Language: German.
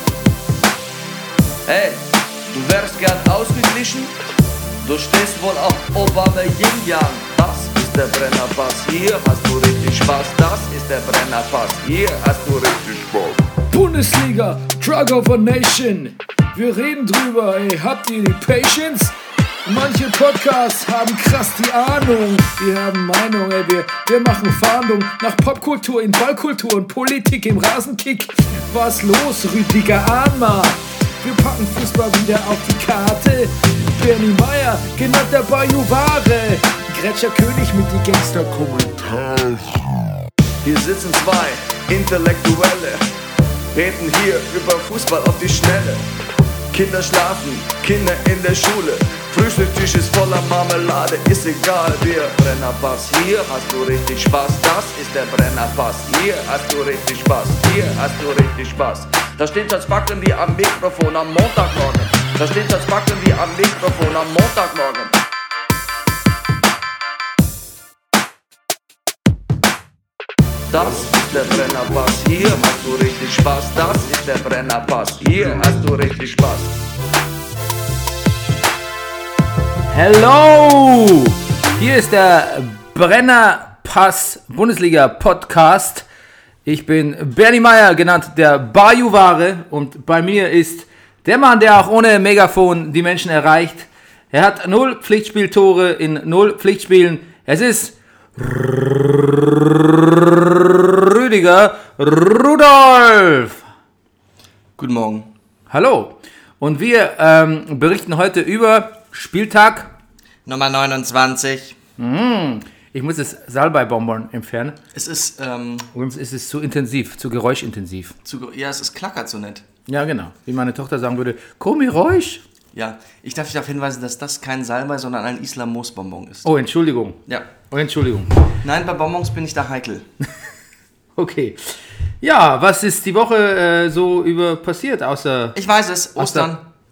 Hey, du wärst gern ausgeglichen? Du stehst wohl auf Obama Yin Yang. Das ist der Brennerpass. Hier hast du richtig Spaß. Das ist der Brennerpass. Hier hast du richtig Spaß. Bundesliga, Drug of a Nation. Wir reden drüber, ey, habt ihr die Patience? Manche Podcasts haben krass die Ahnung. Wir haben Meinung, ey, wir, wir machen Fahndung nach Popkultur in Ballkultur und Politik im Rasenkick. Was los, Rüdiger Ahnma? Wir packen Fußball wieder auf die Karte. Bernie Meyer, genannt der Bajuware. Gretscher König mit die Gangster Hier sitzen zwei Intellektuelle, reden hier über Fußball auf die Schnelle. Kinder schlafen, Kinder in der Schule, Frühstückstisch ist voller Marmelade, ist egal, wir Brennerpass, hier hast du richtig Spaß, das ist der Brennerpass, hier hast du richtig Spaß, hier hast du richtig Spaß. Da steht das Backen wie am Mikrofon am Montagmorgen, da steht das Backen wie am Mikrofon am Montagmorgen. Das ist der Brennerpass, hier hast du richtig Spaß. Das ist der Brennerpass, hier hast du richtig Spaß. Hello! Hier ist der Brennerpass Bundesliga Podcast. Ich bin Bernie Meyer, genannt der Bajuware und bei mir ist der Mann, der auch ohne Megafon die Menschen erreicht. Er hat null Pflichtspieltore in null Pflichtspielen. Es ist Rüdiger Rudolf. Guten Morgen. Hallo. Und wir ähm, berichten heute über Spieltag Nummer 29. Hm. Ich muss das Salbeibonbon entfernen. Es ist, ähm, Sonst ist es zu intensiv, zu geräuschintensiv. zu, gro- ja, es ist klackert so nett. Ja, genau. Wie meine Tochter sagen würde, komm, Geräusch. Ja, ich darf dich darauf hinweisen, dass das kein Salbei, sondern ein Islamosbonbon ist. Oh, Entschuldigung. Ja. Oh, Entschuldigung. Nein, bei Bonbons bin ich da heikel. Okay. Ja, was ist die Woche äh, so über passiert, außer Ich weiß es, Ostern.